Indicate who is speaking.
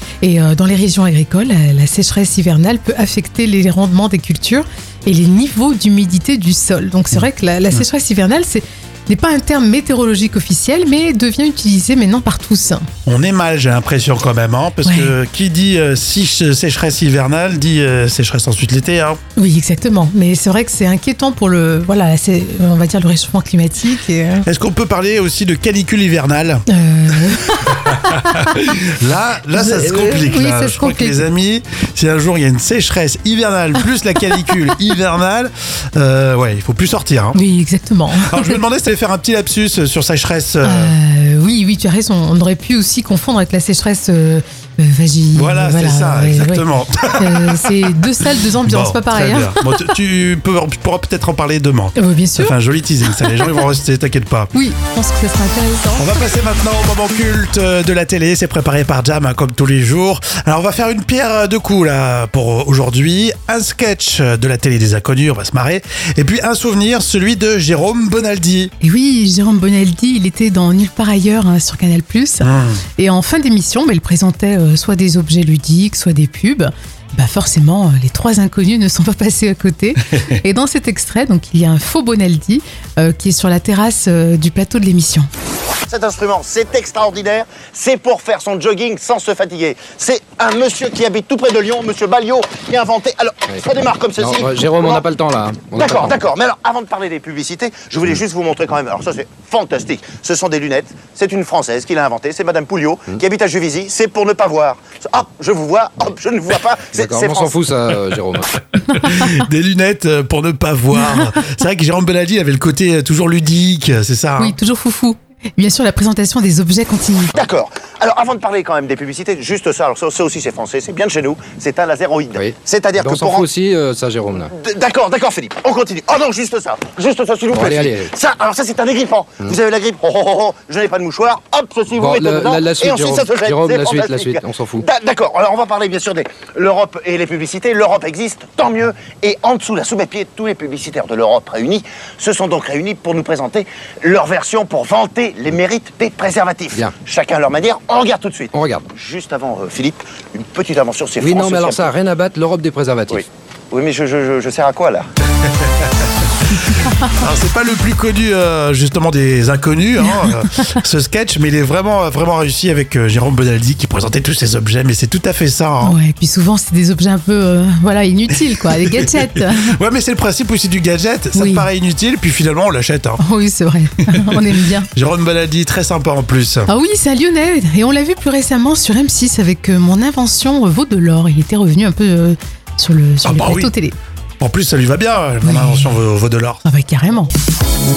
Speaker 1: Et euh, dans les régions agricoles, euh, la sécheresse hivernale peut affecter les rendements des cultures et les niveaux d'humidité du sol. Donc c'est vrai que la, la sécheresse hivernale, c'est n'est pas un terme météorologique officiel, mais devient utilisé maintenant par tous.
Speaker 2: On est mal, j'ai l'impression quand même, hein, parce
Speaker 1: Ouais.
Speaker 2: que qui dit euh, sich- sécheresse hivernale dit euh, sécheresse ensuite l'été. Hein.
Speaker 1: Oui, exactement. Mais c'est vrai que c'est inquiétant pour le, voilà, c'est, on va dire le réchauffement climatique. Et, euh,
Speaker 2: Est-ce qu'on peut parler aussi de canicule hivernale
Speaker 1: euh,
Speaker 2: Là, là, ça se
Speaker 1: Euh,
Speaker 2: complique.
Speaker 1: oui,
Speaker 2: là.
Speaker 1: ça
Speaker 2: Je
Speaker 1: se
Speaker 2: crois que
Speaker 1: complique.
Speaker 2: les amis, si un jour il y a une sécheresse hivernale plus la canicule hivernale, euh, ouais, il faut plus sortir. hein.
Speaker 1: oui, exactement.
Speaker 2: Alors je me demandais si t'allais faire un petit lapsus sur sécheresse. euh,
Speaker 1: Euh, oui, oui, tu as raison. On aurait pu aussi confondre avec la sécheresse euh, euh, vagine.
Speaker 2: Voilà, c'est ça,
Speaker 1: ouais,
Speaker 2: exactement.
Speaker 1: ouais. Euh, c'est deux salles, deux ambiances,
Speaker 2: Bon,
Speaker 1: pas
Speaker 2: très
Speaker 1: pareil. hein.
Speaker 2: bien. Bon, tu, tu peux- tu pourras peut-être en parler demain.
Speaker 1: Euh, bien
Speaker 2: Ça
Speaker 1: sûr.
Speaker 2: fait un joli teasing, ça. Les gens ils vont rester, t'inquiète pas.
Speaker 1: Oui, je pense que ça sera intéressant.
Speaker 2: On va passer maintenant au moment culte euh, de la télé. C'est préparé par Jam, hein, comme tous les jours. Alors, on va faire une pierre euh, deux coups, là, pour euh, aujourd'hui. Un sketch euh, de la télé des inconnus, on va se marrer. Et puis, un souvenir, celui de Jérôme Bonaldi.
Speaker 1: Et oui, Jérôme Bonaldi, il était dans Nulle part ailleurs hein, sur Canal+.
Speaker 2: Ah.
Speaker 1: Et en fin d'émission, mais il présentait euh, soit des objets ludiques, soit des pubs. Bah forcément, euh, les trois inconnus ne sont pas passés à côté. Et dans cet extrait, donc il y a un faux Bonaldi euh, qui est sur la terrasse euh, du plateau de l'émission.
Speaker 3: Cet instrument, c'est extraordinaire. C'est pour faire son jogging sans se fatiguer. C'est un monsieur qui habite tout près de Lyon, monsieur Balliot, qui a inventé. Alors, ça démarre comme
Speaker 4: Non,
Speaker 3: ceci.
Speaker 4: euh, Jérôme, on
Speaker 3: Non.
Speaker 4: n'a pas le temps là. On n'a pas le
Speaker 3: D'accord,
Speaker 4: temps. Mm.
Speaker 3: d'accord. Mais alors, avant de parler des publicités, je voulais juste vous montrer quand même. Alors, ça, c'est fantastique. Ce sont des lunettes. C'est une Française qui l'a inventé. C'est Madame Pouliot,
Speaker 4: Mm.
Speaker 3: qui habite à Juvisy. C'est pour ne pas voir. Hop, je vous vois. Hop, je ne vous vois pas. C'est
Speaker 4: D'accord,
Speaker 3: c'est
Speaker 4: on s'en
Speaker 3: français.
Speaker 4: fout ça, euh, Jérôme.
Speaker 2: Des lunettes euh, pour ne pas voir. C'est vrai que Jérôme Bonaldi il avait le côté euh, toujours ludique, euh, c'est ça hein
Speaker 1: Oui, toujours foufou. Bien sûr, la présentation des objets continue.
Speaker 3: D'accord. Alors, avant de parler quand même des publicités, juste ça. Alors, ça, ça aussi, c'est français. C'est bien de chez nous. C'est un laséroïde.
Speaker 4: Oui.
Speaker 3: C'est-à-dire
Speaker 4: On
Speaker 3: que
Speaker 4: s'en
Speaker 3: pour
Speaker 4: fout aussi, euh, ça, Jérôme là.
Speaker 3: D- D'accord, d'accord, Philippe. On continue. Oh non, juste ça. Juste ça, s'il vous
Speaker 4: Bon,
Speaker 3: plaît.
Speaker 4: allez,
Speaker 3: Philippe.
Speaker 4: allez, allez.
Speaker 3: Ça, alors ça, c'est un égrippant. Vous avez la grippe. Oh, oh, oh, oh. Je n'ai pas de mouchoir. Hop, ceci,
Speaker 4: Bon,
Speaker 3: vous mettez
Speaker 4: la-
Speaker 3: dedans.
Speaker 4: la- la suite,
Speaker 3: et ensuite,
Speaker 4: Jérôme.
Speaker 3: ça se jette.
Speaker 4: Jérôme,
Speaker 3: C'est
Speaker 4: la suite, la
Speaker 3: fantastique.
Speaker 4: suite, on s'en fout.
Speaker 3: Da- D'accord. Alors, on va parler, bien sûr, de l'Europe et les publicités. L'Europe existe, tant mieux. Et en dessous, la sous mes pieds, tous les publicitaires de l'Europe réunis se sont donc réunis pour nous présenter leur version pour vanter les mérites des préservatifs.
Speaker 4: Bien.
Speaker 3: Chacun à leur manière. On regarde tout de suite.
Speaker 4: On regarde.
Speaker 3: Juste avant, euh, Philippe, une petite invention, c'est
Speaker 4: Oui, non,
Speaker 3: France
Speaker 4: mais alors
Speaker 3: aussi.
Speaker 4: ça, rien à battre, l'Europe des préservatifs.
Speaker 3: Oui. Oui, mais je, je, je, je sers à quoi, là
Speaker 2: Alors, c'est pas le plus connu, euh, justement, des inconnus, hein, euh, ce sketch, mais il est vraiment, vraiment réussi avec euh, Jérôme Bonaldi qui présentait tous ses objets, mais c'est tout à fait ça. hein.
Speaker 1: Ouais, et puis souvent, c'est des objets un peu euh, voilà, inutiles, quoi, des gadgets.
Speaker 2: Ouais, mais c'est le principe aussi du gadget. Ça
Speaker 1: Oui. Ah.
Speaker 2: te paraît inutile, puis finalement, on l'achète. hein.
Speaker 1: oui, c'est vrai, on aime bien.
Speaker 2: Jérôme Baladi, très sympa en plus.
Speaker 1: Ah oui, c'est un Lyonnais, et on l'a vu plus récemment sur M6 avec euh, mon invention euh, vaut de l'or. Il était revenu un peu euh, sur le, sur
Speaker 2: Ah
Speaker 1: le
Speaker 2: bah
Speaker 1: plateau
Speaker 2: oui.
Speaker 1: télé. Ah bah
Speaker 2: En plus, ça lui va bien, euh, mon
Speaker 1: Oui.
Speaker 2: invention vaut, vaut de l'or.
Speaker 1: Ah bah carrément.